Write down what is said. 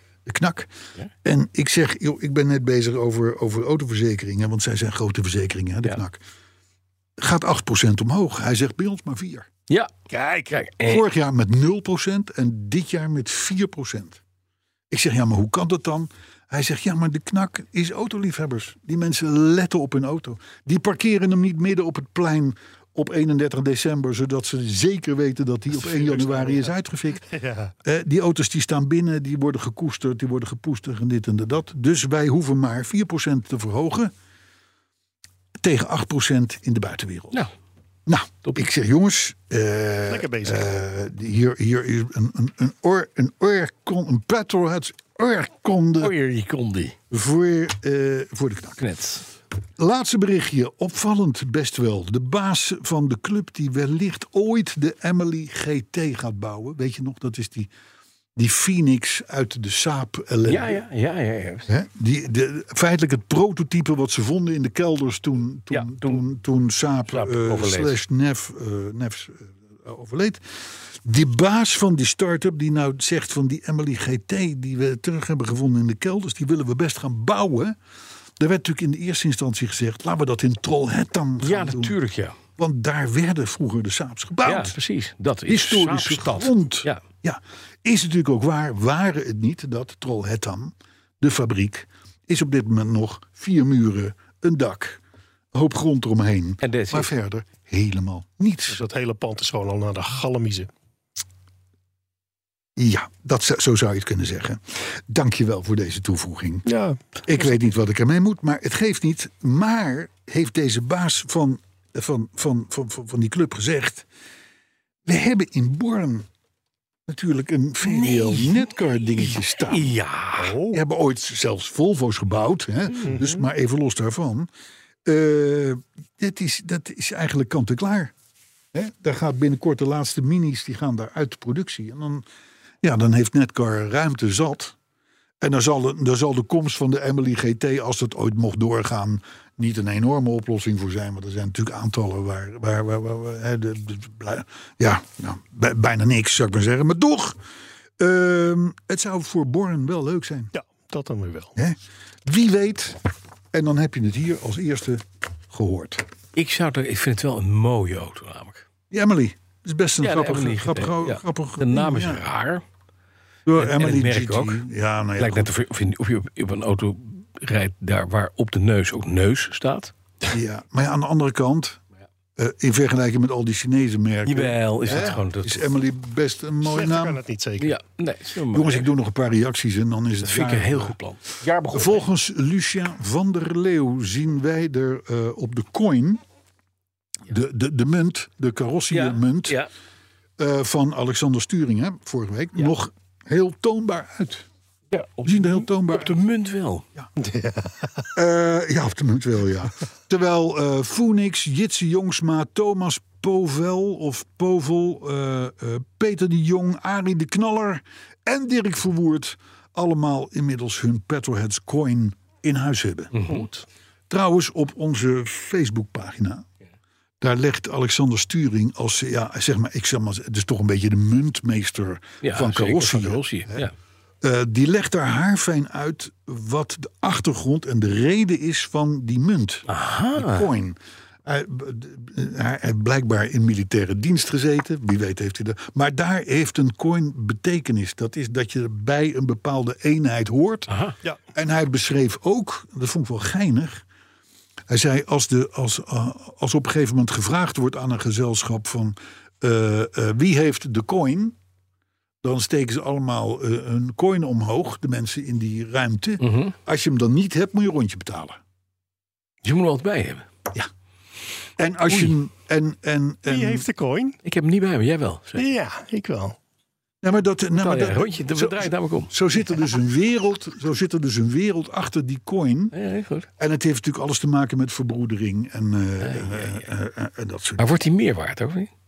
De knak. En ik zeg, joh, ik ben net bezig over, over autoverzekeringen, want zij zijn grote verzekeringen, hè, de Ja. knak. Gaat 8% omhoog. Hij zegt bij ons maar 4. Ja, kijk, kijk. Eh, Vorig jaar met 0% en dit jaar met 4%. Ik zeg, ja, maar hoe kan dat dan? Hij zegt, ja, maar de knak is autoliefhebbers. Die mensen letten op hun auto. Die parkeren hem niet midden op het plein op 31 december... zodat ze zeker weten dat die op 1 januari is uitgefikt. Eh, die auto's die staan binnen, die worden gekoesterd, die worden gepoesterd en dit en dat. Dus wij hoeven maar 4% te verhogen tegen 8% in de buitenwereld. Nou, Nou, Toppie. ik zeg jongens, eh, Lekker bezig. eh, hier, hier is een, een, een, oor, een oorkon, een petrolheads oorkonde hoor je die kondi. voor, eh, voor de knak. Knet. Laatste berichtje, opvallend best wel. De baas van de club die wellicht ooit de Emily GT gaat bouwen. Weet je nog, dat is die, die Phoenix uit de saap ellende. Ja, ja, ja, ja. ja. Hè? Die, de, feitelijk het prototype wat ze vonden in de kelders toen, toen, Ja, toen, toen- toen, Saab, Saab eh, overleed. slash Nef, eh, Nefs eh, overleed. Die baas van die start-up die nou zegt van die Emily GT die we terug hebben gevonden in de kelders, die willen we best gaan bouwen. Er werd natuurlijk in de eerste instantie gezegd, laten we dat in Trollhättan gaan Ja, doen. natuurlijk, ja. Want daar werden vroeger de Saabs Ja, gebouwd precies. Dat is historische Saapstad. grond. Ja. Is natuurlijk ook waar, waren het niet dat Trollhättan, de fabriek, is op dit moment nog vier muren, een dak, een hoop grond eromheen. En dit is- maar verder helemaal niets. Dus dat hele pand is gewoon al naar de galmiezen. Ja, dat, zo zo zou je het kunnen zeggen. Dankjewel voor deze toevoeging. Ja, Ik weet niet wat ik ermee moet, maar het geeft niet. Maar heeft deze baas van, van, van, van, van, van die club gezegd... We hebben in Born natuurlijk een VDL netcar dingetje staan. Ja. We hebben ooit zelfs Volvo's gebouwd. Hè? Dus maar even los daarvan. Eh, dit is, dat is eigenlijk kant en klaar. Hè? Daar gaat binnenkort de laatste minis, die gaan daar uit de productie. En dan, ja, dan heeft Netcar ruimte zat. En dan zal, de- dan zal de komst van de Emily GT, als dat ooit mocht doorgaan, niet een enorme oplossing voor zijn. Want er zijn natuurlijk aantallen waar. waar, waar, waar- waar- hè, de- de- blij- ja, nou, bij- bijna niks, zou ik maar zeggen. Maar toch, ehm, het zou voor Born wel leuk zijn. ja dat dan weer wel. Hè? Wie weet. En dan heb je het hier als eerste gehoord. Ik, zou er, ik vind het wel een mooie auto namelijk. Die Emily. Dat is best een de grappig, Emily GT, grappig, ja. grappig De naam ding, is ja. raar. Door en het Emily merk GT. ook. Ja, nou ja, Lijkt goed. net of je, of je- of je op- op een auto rijdt daar waar op de neus ook neus staat. ja. Maar ja, aan de andere kant, eh, in vergelijking met al die Chinese merken, Jawel, is hè, het gewoon... Dat, is Emily best een mooie Slechter kan naam. het niet zeker. ja, nee. het is wel mooi. Jongens, ik doe nog een paar reacties en dan is het Dat vind ik een daar. heel goed plan. Jaar begonnen. Volgens Lucien van der Leeuw zien wij er eh, op de coin, de, de, de munt, de carrossiemunt, Ja, eh, van Alexander Sturing, hè, vorige week, Ja. nog heel toonbaar uit. ja, op, Die zien er heel toonbaar op de munt wel. Eh, ja, op de munt wel, ja. Terwijl eh Phoenix, Jitse Jongsma, Thomas Povel of Povel, eh, eh, Peter de Jong, Arie de Knaller en Dirk Verwoerd allemaal inmiddels hun Petroheads coin in huis hebben. Mhm. Goed. Trouwens, op onze Facebookpagina. Daar legt Alexander Sturing als, eh, ja, zeg maar, ik zeg maar, het is toch een beetje de muntmeester Ja, van zeker, Carrossie. Van Carrossi, ja. Eh, die legt daar haarfijn uit wat de achtergrond en de reden is van die munt. De coin. Hij, eh, hij heeft blijkbaar in militaire dienst gezeten. Wie weet heeft hij dat. Maar daar heeft een coin betekenis. Dat is dat je bij een bepaalde eenheid hoort. Ja. En hij beschreef ook, dat vond ik wel geinig. Hij zei, als, de, als, eh, als op een gegeven moment gevraagd wordt aan een gezelschap van... eh, eh, wie heeft de coin? Dan steken ze allemaal eh, een coin omhoog, de mensen in die ruimte. Mhm. Als je hem dan niet hebt, moet je een rondje betalen. Je moet er altijd bij hebben. En als je hem... En, en, en, Wie heeft de coin? Ik heb hem niet bij me, jij wel. zeg. Ja, ik wel. Nou, maar dat, nou, maar Nou, ja, dat- rondje, dat zo- draait namelijk om. Zo zit, er dus een wereld, zo zit er dus een wereld achter die coin. Ja, ja, goed. En het heeft natuurlijk alles te maken met verbroedering en, eh, eh, eh, eh, en dat soort Maar wordt hij meer waard, hoor?